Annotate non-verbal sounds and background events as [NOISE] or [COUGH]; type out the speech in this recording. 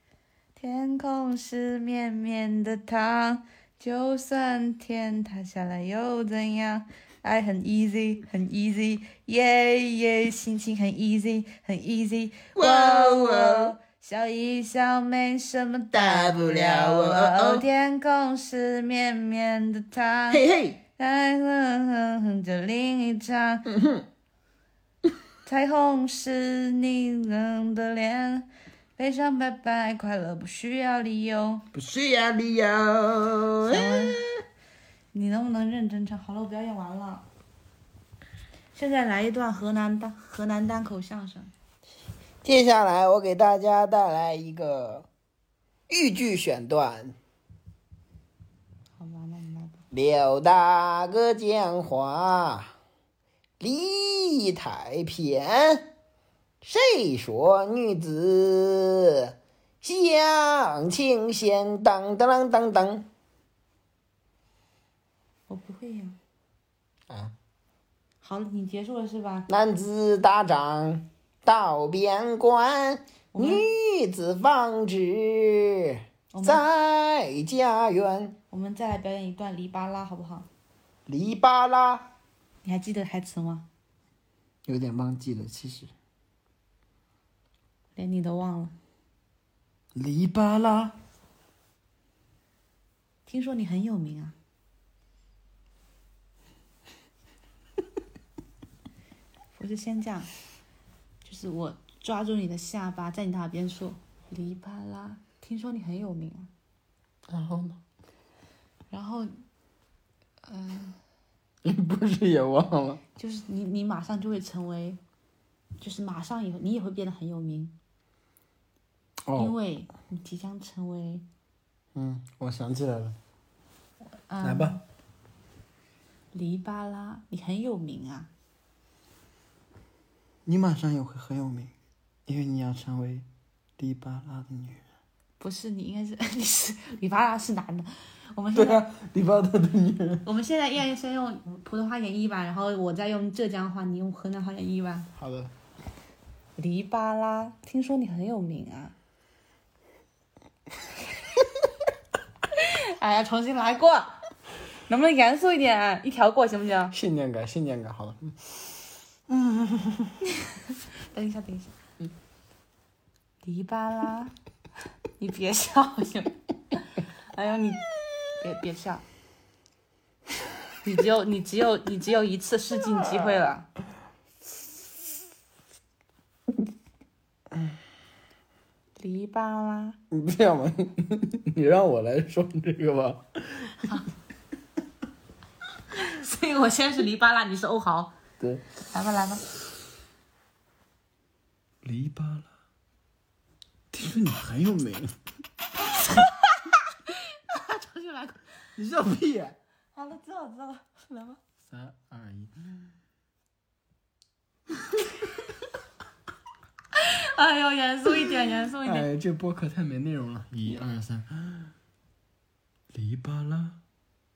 天空是绵绵的糖，就算天塌下来又怎样？爱很 easy，很 easy，耶耶，心情很 easy，很 easy，哇哦，笑一笑没什么大不了哦。天空是绵绵的糖，嘿嘿，爱恨恨恨就另一场。彩虹是你冷的脸，悲伤拜拜，快乐不需要理由。不啊需要理由。你能不能认真唱？好了，我表演完了。现在来一段河南单河南单口相声。接下来我给大家带来一个豫剧选段。好吧，那你来吧。刘大哥讲话，理太偏。谁说女子相亲先？当当当当当。我不会呀、啊，好了，你结束了是吧？男子打仗到边关，女子放置在家园。我们再来表演一段黎巴拉好不好？黎巴拉，你还记得台词吗？有点忘记了，其实连你都忘了。黎巴拉听说你很有名啊。 [LAUGHS] 我就先这样，就是我抓住你的下巴，在你的耳边说：“黎巴拉，听说你很有名啊。然后呢？”然后 [LAUGHS] 不是也忘了？就是你，你马上就会成为，就是马上以后你也会变得很有名，因哦，为你即将成为。嗯，我想起来了，嗯、来吧，黎巴拉，你很有名啊！你马上也会很有名，因为你要成为黎巴拉的女人。不是，你应该是 [LAUGHS] 你是黎巴拉是男的。我们现对在、啊，黎巴拉的女人。 [LAUGHS] 我们现在要先用普通话演绎吧，然后我再用浙江话，你用河南话演绎吧。好的，黎巴拉，听说你很有名 [LAUGHS] 啊！哎呀，重新来过，能不能严肃一点？啊一条过行不行？信念感，信念感，好了。等一下，等一下，嗯，黎巴拉， [LAUGHS] 你别笑行？ [LAUGHS] 哎呦，你别别笑，你只有你 [LAUGHS] 只有你只有一次试镜机会了。黎巴拉，你嗯这样吧， [LAUGHS] 你让我来说这个吧。所以我现在是黎巴拉，你是欧豪，对，来吧来吧，黎巴拉，听说你很有名，重新来过。你笑屁、啊好了，知道知道了，来吧。三二一，哎呦，严肃一点，严肃一点。哎，这播客太没内容了。一二三，黎巴拉，